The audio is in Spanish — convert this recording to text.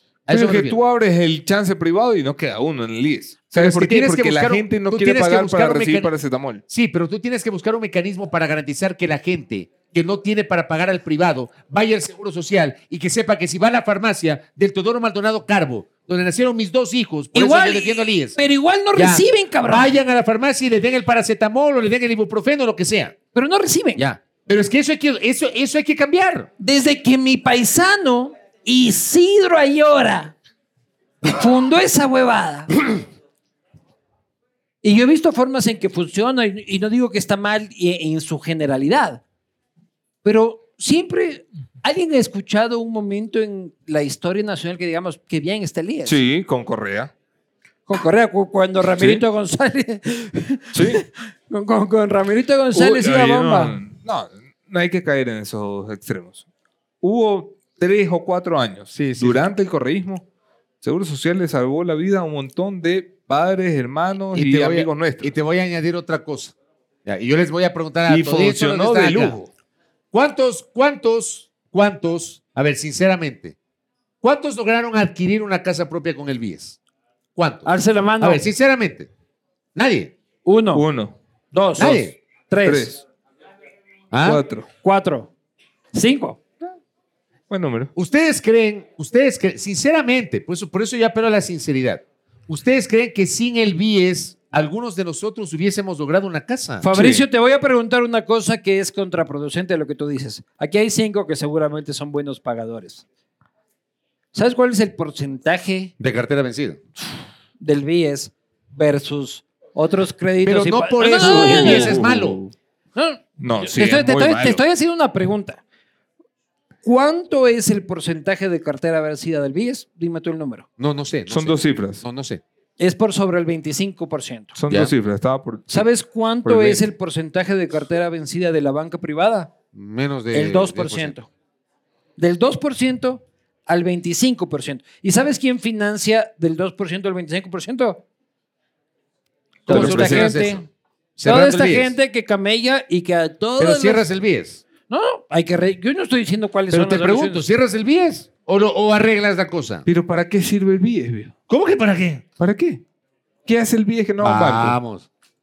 A eso Pero me que refiero. tú abres el chance privado y no queda uno en el IES. Pero ¿Sabes es que por qué? tienes que Porque la buscar un- gente no tú quiere tienes que pagar buscar para un recibir mecan- paracetamol. Sí, pero tú tienes que buscar un mecanismo para garantizar que la gente que no tiene para pagar al privado vaya al seguro social y que sepa que si va a la farmacia del Teodoro Maldonado Carbo, donde nacieron mis dos hijos, por igual, eso yo defiendo al E IES. pero igual no Ya. reciben, cabrón. Vayan a la farmacia y le den el paracetamol o le den el ibuprofeno o lo que sea. Pero no reciben. Ya. Pero es que eso hay que, eso, eso hay que cambiar. Desde que mi paisano Isidro Ayora fundó esa huevada. Y yo he visto formas en que funciona y, y no digo que está mal y- e, en su generalidad. Pero siempre alguien ha escuchado un momento en la historia nacional que digamos que bien está el IES. Sí, con Correa. Con Correa, cu- cuando Ramirito González, Sí. con, con- con Ramirito González Uy, iba oye, bomba. No, no, no hay que caer en esos extremos. Hubo tres o cuatro años durante el correísmo. Seguro Social le salvó la vida a un montón de padres, hermanos y, voy a- amigos nuestros. y te voy a añadir otra cosa. Ya, y yo les voy a preguntar a Y todos los que funcionó están de acá. lujo. ¿Cuántos, cuántos, cuántos, a ver, sinceramente, cuántos lograron adquirir una casa propia con el BIES? ¿Cuántos? Alce la mano. A ver, sinceramente, nadie, Uno, Uno, dos, nadie. tres, tres, ¿Ah? cuatro. cuatro, cinco. Buen número. Ustedes creen, ustedes creen, sinceramente, por eso, por eso yo apelo a la sinceridad. ¿Ustedes creen que sin el BIES algunos de nosotros hubiésemos logrado una casa? Fabricio, Sí. te voy a preguntar una cosa que es contraproducente a lo que tú dices. Aquí hay cinco que seguramente son buenos pagadores. ¿Sabes cuál es el porcentaje De cartera vencida. del BIES versus otros créditos? Pero y no pa- por No, no, eso no, no, no, el no, BIES no. es malo. No, No, sí, te, estoy, es te muy estoy- te malo. estoy haciendo una pregunta. ¿Cuánto es el porcentaje de cartera vencida del BIES? Dime tú el número. No, no sé. no Son sé. dos cifras. No, no sé. Es por sobre el 25%. Son Ya. dos cifras. Estaba por... ¿Sabes cuánto Por el es el porcentaje de cartera vencida de la banca privada? Menos de. El 2%. Del 2% al 25%. ¿Y sabes quién financia del 2% al 25%? ¿Cómo Toda esta solucionas gente, eso? toda Cerrando el esta BIES. gente que camella y que a todos Pero los- cierras el BIES. No, no, hay que... re- Yo no estoy diciendo cuáles Pero son te las pregunto, soluciones. ¿cierras el BIES o, lo- o arreglas la cosa? Pero ¿para qué sirve el BIES, viejo? ¿Cómo que para qué? ¿Para qué? ¿Qué hace el BIES que no Ah, va a banco? Vamos.